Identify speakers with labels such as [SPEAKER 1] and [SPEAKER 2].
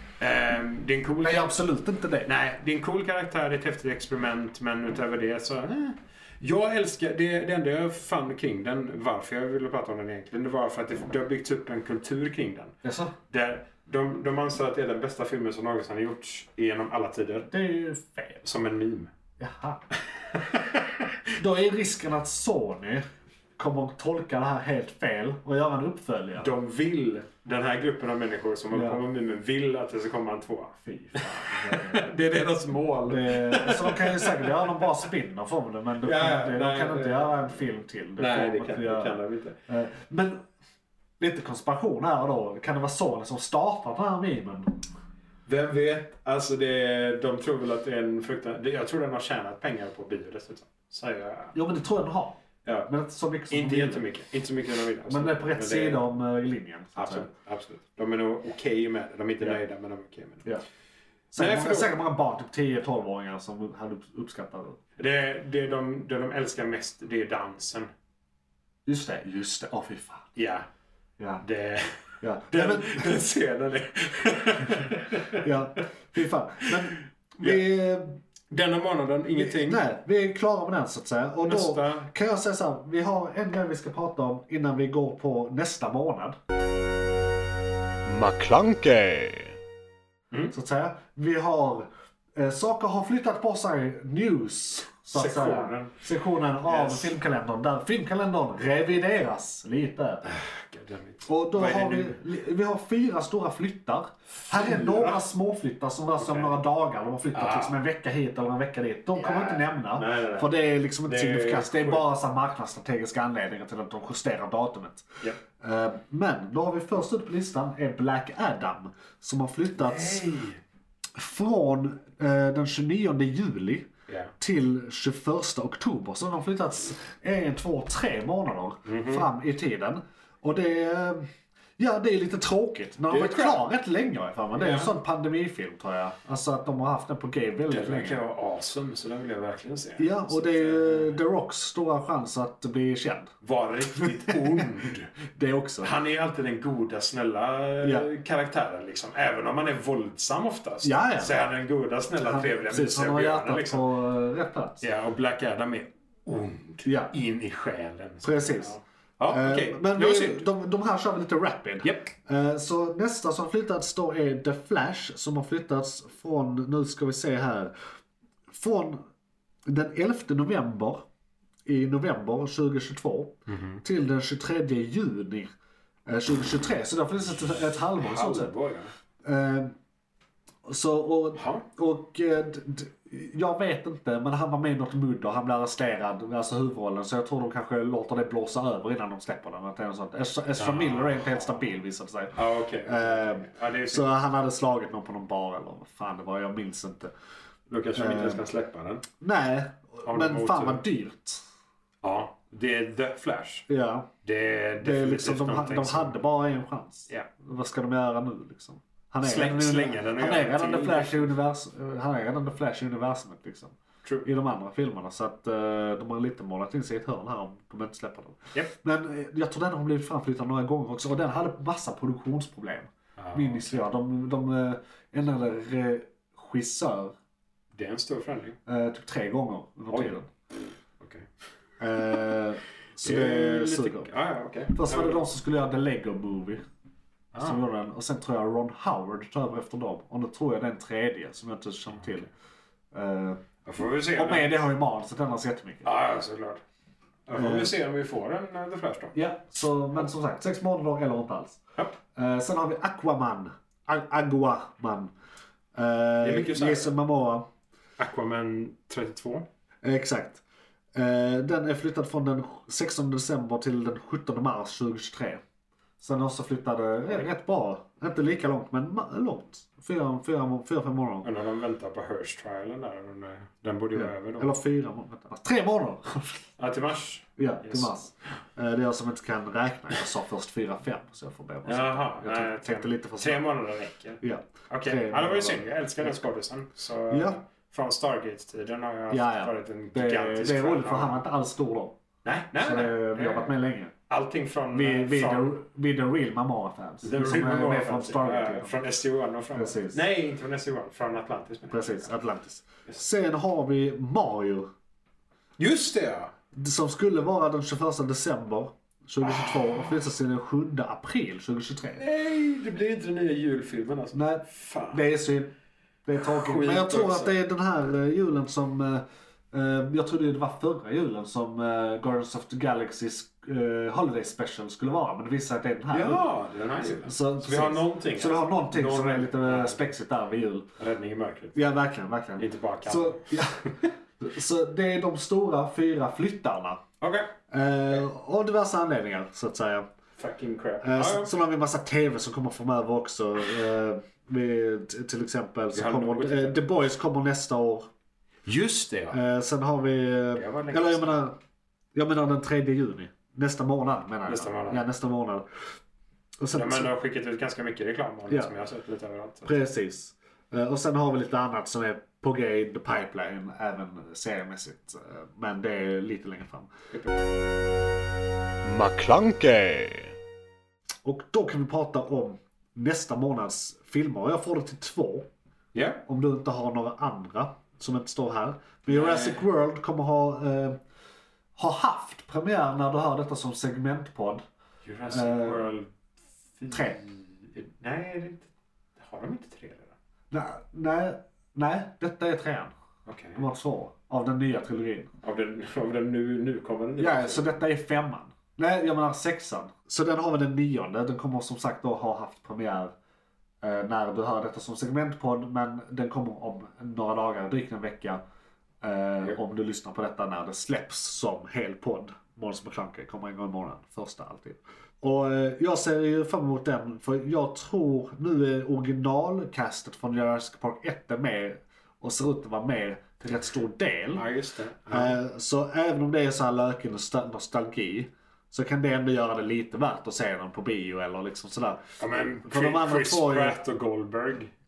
[SPEAKER 1] Ehm, det är en cool
[SPEAKER 2] Nej, absolut inte det.
[SPEAKER 1] Nej, det är en cool karaktär, det är ett häftigt experiment, men utöver det så... Eh. Jag älskar, det, det enda jag fann kring den, varför jag ville prata om den egentligen, det var för att det, det har byggts upp en kultur kring den.
[SPEAKER 2] Jaså?
[SPEAKER 1] Där de, de anser att det är den bästa filmen som någonsin har gjorts genom alla tider.
[SPEAKER 2] Det är ju fel.
[SPEAKER 1] Som en meme.
[SPEAKER 2] Jaha. Då är risken att Sony kommer att tolka det här helt fel och göra en uppföljare.
[SPEAKER 1] De vill, den här gruppen av människor som håller
[SPEAKER 2] Ja.
[SPEAKER 1] på med memen, vill att det ska komma en tvåa.
[SPEAKER 2] Fy fan.
[SPEAKER 1] Det är deras mål.
[SPEAKER 2] Det- Så de kan ju säkert göra någon bra spin-off om det men de kan,
[SPEAKER 1] Ja,
[SPEAKER 2] inte,
[SPEAKER 1] nej,
[SPEAKER 2] de kan inte
[SPEAKER 1] det-
[SPEAKER 2] göra en film till. Det får
[SPEAKER 1] Nej, det
[SPEAKER 2] man
[SPEAKER 1] kan,
[SPEAKER 2] inte
[SPEAKER 1] det
[SPEAKER 2] göra.
[SPEAKER 1] kan de inte.
[SPEAKER 2] Eh, Men lite konspiration här då. Kan det vara Sony som startar den här memen?
[SPEAKER 1] Vem vet? Alltså det, de tror väl att det är en fruktansvärd... Jag tror den har tjänat pengar på bio dessutom. Så jag,
[SPEAKER 2] Jo men det tror jag den har.
[SPEAKER 1] ja.
[SPEAKER 2] Men inte så mycket som
[SPEAKER 1] Inte
[SPEAKER 2] de vill.
[SPEAKER 1] jättemycket. Inte så mycket de vill.
[SPEAKER 2] Men det är på rätt
[SPEAKER 1] det-
[SPEAKER 2] sida om eh, linjen. så att säga.
[SPEAKER 1] Absolut, absolut. De är nog okej med det. De är inte
[SPEAKER 2] Ja.
[SPEAKER 1] nöjda men de är okej med det.
[SPEAKER 2] Ja. Säkert,
[SPEAKER 1] Nej,
[SPEAKER 2] många,
[SPEAKER 1] för då-
[SPEAKER 2] säkert många barn, typ 10-12-åringar som hade upp- uppskattat det.
[SPEAKER 1] Det, det, de, det de älskar mest det är dansen.
[SPEAKER 2] Just det, just det. Åh fy fan.
[SPEAKER 1] Ja.
[SPEAKER 2] Ja,
[SPEAKER 1] Det,
[SPEAKER 2] ja.
[SPEAKER 1] den,
[SPEAKER 2] Nej,
[SPEAKER 1] den scenen är...
[SPEAKER 2] men, ja. Fy fan. Men vi,
[SPEAKER 1] Denna månaden,
[SPEAKER 2] vi,
[SPEAKER 1] ingenting.
[SPEAKER 2] nej, vi är klara med den så att säga. Och då
[SPEAKER 1] Nästa.
[SPEAKER 2] kan jag säga så här, vi har en grej vi ska prata om innan vi går på nästa månad.
[SPEAKER 3] McClunkey!
[SPEAKER 2] Mm.
[SPEAKER 1] Mm.
[SPEAKER 2] Så att säga. Vi har, eh, saker har flyttat på sig, news. Så att Säga.
[SPEAKER 1] Sektionen.
[SPEAKER 2] Sektionen av
[SPEAKER 1] Yes.
[SPEAKER 2] filmkalendern, där filmkalendern revideras lite.
[SPEAKER 1] Goddammit.
[SPEAKER 2] Och då
[SPEAKER 1] Vad är det
[SPEAKER 2] har vi, vi har fyra stora flyttar. Här är några småflyttar som rör sig om
[SPEAKER 1] Okej.
[SPEAKER 2] några dagar. De har flyttat
[SPEAKER 1] Ah.
[SPEAKER 2] liksom en vecka hit eller en vecka dit. De kommer
[SPEAKER 1] Ja.
[SPEAKER 2] inte nämna.
[SPEAKER 1] Nej, nej, nej.
[SPEAKER 2] För det är liksom inte
[SPEAKER 1] Det är
[SPEAKER 2] signifikant. Det är
[SPEAKER 1] sjukt.
[SPEAKER 2] bara så här marknadsstrategiska anledningar till att de justerar datumet.
[SPEAKER 1] Ja.
[SPEAKER 2] Eh, Men då har vi först ut på listan är Black Adam. Som har flyttats
[SPEAKER 1] Hej!
[SPEAKER 2] från eh, den 29 juli
[SPEAKER 1] Ja.
[SPEAKER 2] till 21 oktober. Så den har
[SPEAKER 1] Mhm.
[SPEAKER 2] flyttats en, två, tre månader fram i tiden. Och det... eh, Ja, det är lite tråkigt. Men de
[SPEAKER 1] Det
[SPEAKER 2] har
[SPEAKER 1] är
[SPEAKER 2] varit
[SPEAKER 1] crap.
[SPEAKER 2] klar rätt länge har jag för mig. Det är en
[SPEAKER 1] Ja.
[SPEAKER 2] sån pandemifilm tror jag. Alltså att de har haft den på G väldigt
[SPEAKER 1] Det
[SPEAKER 2] länge.
[SPEAKER 1] verkar vara awesome, så den vill jag verkligen se.
[SPEAKER 2] Ja,
[SPEAKER 1] Så
[SPEAKER 2] och det är ju
[SPEAKER 1] att, eh,
[SPEAKER 2] The Rocks stora chans att bli känd.
[SPEAKER 1] Var riktigt ond.
[SPEAKER 2] Det också.
[SPEAKER 1] Han är ju alltid den goda, snälla eh,
[SPEAKER 2] Ja.
[SPEAKER 1] karaktären. Liksom. Även om han är våldsam oftast.
[SPEAKER 2] Ja, ja.
[SPEAKER 1] Så är han den goda, snälla,
[SPEAKER 2] Han,
[SPEAKER 1] trevliga,
[SPEAKER 2] precis, han
[SPEAKER 1] mysiga
[SPEAKER 2] har
[SPEAKER 1] björnen.
[SPEAKER 2] hjärtat
[SPEAKER 1] Liksom.
[SPEAKER 2] på eh, rätt plats.
[SPEAKER 1] Ja, och Black Adam är ond.
[SPEAKER 2] Ja.
[SPEAKER 1] In i själen.
[SPEAKER 2] Precis.
[SPEAKER 1] Ja,
[SPEAKER 2] Eh,
[SPEAKER 1] ja okej.
[SPEAKER 2] Men
[SPEAKER 1] Det var
[SPEAKER 2] vi,
[SPEAKER 1] synd.
[SPEAKER 2] de, de här kör vi lite rapid.
[SPEAKER 1] Japp.
[SPEAKER 2] Eh, Så nästa som flyttats då är The Flash som har flyttats från, nu ska vi se här, från den 11 november i november 2022
[SPEAKER 1] Mhm.
[SPEAKER 2] till den 23 juni eh, 2023. Så det har funnits ett, ett halvår i stort sett.
[SPEAKER 1] Halvor, ja.
[SPEAKER 2] Eh, Så, och,
[SPEAKER 1] Jaha.
[SPEAKER 2] och eh, d- d- jag vet inte, men han var med i något mudder, han blev arresterad, alltså huvudrollen. Så jag tror de kanske låter det blåsa över innan de släpper den. att det är något sånt. Eftersom eftersom Miller är inte helt stabil visade det sig.
[SPEAKER 1] Ja, okej.
[SPEAKER 2] Eh,
[SPEAKER 1] Ja, det är
[SPEAKER 2] Så
[SPEAKER 1] synd.
[SPEAKER 2] han hade slagit någon på någon bar eller vad fan det var, jag minns inte.
[SPEAKER 1] Då kanske de inte
[SPEAKER 2] eh,
[SPEAKER 1] ens kan släppa den.
[SPEAKER 2] Nej,
[SPEAKER 1] Har de
[SPEAKER 2] men
[SPEAKER 1] otur?
[SPEAKER 2] fan vad dyrt.
[SPEAKER 1] Ja, det är The Flash.
[SPEAKER 2] Ja,
[SPEAKER 1] Det är definitivt
[SPEAKER 2] det är liksom, de, ha-
[SPEAKER 1] någonting
[SPEAKER 2] de
[SPEAKER 1] som-
[SPEAKER 2] hade bara en chans.
[SPEAKER 1] Ja.
[SPEAKER 2] Vad ska de göra nu liksom? Han är
[SPEAKER 1] Släng-
[SPEAKER 2] redan,
[SPEAKER 1] slänga den och
[SPEAKER 2] han
[SPEAKER 1] göra
[SPEAKER 2] är redan
[SPEAKER 1] någonting.
[SPEAKER 2] the flash i univers, han är redan the flash i universumet liksom.
[SPEAKER 1] True.
[SPEAKER 2] I de andra filmerna så att eh, de har lite målat in sig i ett hörn här om de inte släpper den.
[SPEAKER 1] Japp.
[SPEAKER 2] Men eh, jag tror den har blivit framflyttad några gånger också och den hade massa produktionsproblem.
[SPEAKER 1] Ja,
[SPEAKER 2] Minns jag. De, de eh, ändrade regissör
[SPEAKER 1] Det är en stor förändring.
[SPEAKER 2] eh, typ tre gånger under
[SPEAKER 1] Oj.
[SPEAKER 2] tiden.
[SPEAKER 1] Okej.
[SPEAKER 2] Eh, så
[SPEAKER 1] Det är
[SPEAKER 2] det
[SPEAKER 1] lite-
[SPEAKER 2] suger.
[SPEAKER 1] Ja, ja, okej.
[SPEAKER 2] Först var
[SPEAKER 1] Ja,
[SPEAKER 2] det de som skulle göra The Lego Movie.
[SPEAKER 1] Ah.
[SPEAKER 2] Som gjorde den. Och sen tror jag Ron Howard tar över efter dem. Och nu tror jag det är en tredje som jag inte känner till. Eh,
[SPEAKER 1] Då får vi se.
[SPEAKER 2] och med det har ju manuset ändrats jättemycket.
[SPEAKER 1] Ja, ja, såklart. Då får vi se om vi får en eh, The Flash då.
[SPEAKER 2] Ja, så, men som sagt, sex månader eller inte alls.
[SPEAKER 1] Japp.
[SPEAKER 2] Eh, sen har vi Aquaman. A- Aguaman. Uh,
[SPEAKER 1] mycket så här.
[SPEAKER 2] Jason Momoa.
[SPEAKER 1] Aquaman 32.
[SPEAKER 2] Eh, Exakt. Eh, Den är flyttad från den 16 december till den 17 mars 2023. Sen också flyttade eh, rätt bra. Inte lika långt, men ma- långt. Fyra, fyra, fyra fem månader.
[SPEAKER 1] Undrar om de väntar på Hirsch-trialen där. Den, eh, den borde ju vara över då.
[SPEAKER 2] Eller fyra månader. vänta. alltså, Tre månader!
[SPEAKER 1] Ja, till mars.
[SPEAKER 2] ja, till
[SPEAKER 1] Yes.
[SPEAKER 2] mars. Eh, Det är jag som inte kan räkna. Jag sa först fyra, fem. Så jag får be om ursäkt.
[SPEAKER 1] Jaha.
[SPEAKER 2] Jag
[SPEAKER 1] nej,
[SPEAKER 2] tänkte
[SPEAKER 1] tre-
[SPEAKER 2] lite för
[SPEAKER 1] Tre
[SPEAKER 2] snabbt.
[SPEAKER 1] månader räcker.
[SPEAKER 2] Ja.
[SPEAKER 1] Okej.
[SPEAKER 2] Tre
[SPEAKER 1] Ja, det var ju
[SPEAKER 2] månader.
[SPEAKER 1] synd. Jag älskar den skådisen. Så
[SPEAKER 2] Ja.
[SPEAKER 1] från Stargate-tiden har jag
[SPEAKER 2] Ja, ja.
[SPEAKER 1] varit en
[SPEAKER 2] Det,
[SPEAKER 1] gigantisk
[SPEAKER 2] det är roligt
[SPEAKER 1] fan
[SPEAKER 2] för
[SPEAKER 1] av-
[SPEAKER 2] han var inte alls stor då.
[SPEAKER 1] Nej, nej,
[SPEAKER 2] Så
[SPEAKER 1] nej.
[SPEAKER 2] eh, vi har varit med länge.
[SPEAKER 1] Allting från... eh,
[SPEAKER 2] Vi, vi, är
[SPEAKER 1] från
[SPEAKER 2] the, vi är the real Mamara-fans.
[SPEAKER 1] Den
[SPEAKER 2] Som är med från
[SPEAKER 1] Stargate.
[SPEAKER 2] Stargate. liksom.
[SPEAKER 1] eh, Från SG1 och framåt.
[SPEAKER 2] Precis.
[SPEAKER 1] Nej, inte från SG1. Från Atlantis. menar jag.
[SPEAKER 2] Precis, Atlantis. Sen har vi Mario.
[SPEAKER 1] Just det ja!
[SPEAKER 2] Som skulle vara den 21 december 2022 och flyttas till den 7 april 2023.
[SPEAKER 1] Nej, det blir inte den nya julfilmen alltså.
[SPEAKER 2] Nej,
[SPEAKER 1] Fan.
[SPEAKER 2] det är synd. Det är tråkigt.
[SPEAKER 1] Skit
[SPEAKER 2] Men jag tror
[SPEAKER 1] också.
[SPEAKER 2] att det är den här eh, julen som... eh, eh, Jag trodde ju det var förra julen som eh, Guardians of the Galaxys eh, Holiday Special skulle vara. Men det visar sig att det är den här julen.
[SPEAKER 1] Ja, det är den här julen.
[SPEAKER 2] Så,
[SPEAKER 1] Så vi har någonting.
[SPEAKER 2] Så vi har någonting
[SPEAKER 1] Någon-
[SPEAKER 2] som är lite eh, spexigt där vid jul.
[SPEAKER 1] Räddning i mörkret.
[SPEAKER 2] Ja, verkligen, verkligen.
[SPEAKER 1] Inte bara kan.
[SPEAKER 2] Så, ja. så det är de stora fyra flyttarna.
[SPEAKER 1] Okej.
[SPEAKER 2] Eh, av diverse anledningar så att säga.
[SPEAKER 1] Fucking crap.
[SPEAKER 2] Eh,
[SPEAKER 1] Ja,
[SPEAKER 2] sen,
[SPEAKER 1] ja.
[SPEAKER 2] sen har vi en massa tv som kommer framöver också. Eh, vi, t- till exempel så
[SPEAKER 1] Vi har något.
[SPEAKER 2] kommer, eh, The Boys kommer nästa år.
[SPEAKER 1] Just det ja.
[SPEAKER 2] Eh, sen har vi...
[SPEAKER 1] Det var
[SPEAKER 2] Eh,
[SPEAKER 1] länge
[SPEAKER 2] eller jag
[SPEAKER 1] sedan.
[SPEAKER 2] menar, jag menar den 3 juni. Nästa månad menar jag.
[SPEAKER 1] Nästa månad.
[SPEAKER 2] Ja, nästa månad. Och sen,
[SPEAKER 1] Ja, men de har skickat ut ganska mycket reklam om det
[SPEAKER 2] Ja.
[SPEAKER 1] som jag har sett lite överallt.
[SPEAKER 2] Precis. Eh, och sen har vi lite annat som är på G in the pipeline även seriemässigt. Eh, men det är lite längre fram.
[SPEAKER 3] McClunkey!
[SPEAKER 2] Och då kan vi prata om nästa månads filmer. Och Jag får det till två.
[SPEAKER 1] Ja.
[SPEAKER 2] Om du inte har några andra som inte står här. Men Jurassic World kommer ha, eh, ha haft premiär när du hör detta som segmentpodd.
[SPEAKER 1] Jurassic
[SPEAKER 2] Eh,
[SPEAKER 1] World 4.
[SPEAKER 2] tre.
[SPEAKER 1] Nej, det är inte... har de inte tre redan?
[SPEAKER 2] Nej, nej, nej, detta är trean.
[SPEAKER 1] Okej.
[SPEAKER 2] Det var två av den nya trilogin.
[SPEAKER 1] Av, den, av den nu, nu kommande nya
[SPEAKER 2] Ja, så detta är femman. Nej, jag menar sexan. Så den har vi den nionde. Den kommer som sagt då ha haft premiär eh, när du hör detta som segmentpodd. Men den kommer om några dagar, drygt en vecka. Eh, om du lyssnar på detta när det släpps som hel podd. Måns McClunky kommer en gång i månaden. Första alltid. Och eh, jag ser ju fram emot den. För jag tror nu är originalkastet från Jurassic Park 1 är med. Och ser ut att vara med till rätt stor del.
[SPEAKER 1] Ja, just det. Ja.
[SPEAKER 2] Eh, Så även om det är så här löken och nostalgi Så kan det ändå göra det lite värt att se den på bio eller liksom sådär.
[SPEAKER 1] Ja, men
[SPEAKER 2] För de andra
[SPEAKER 1] Chris
[SPEAKER 2] två är-
[SPEAKER 1] Pratt och Goldberg.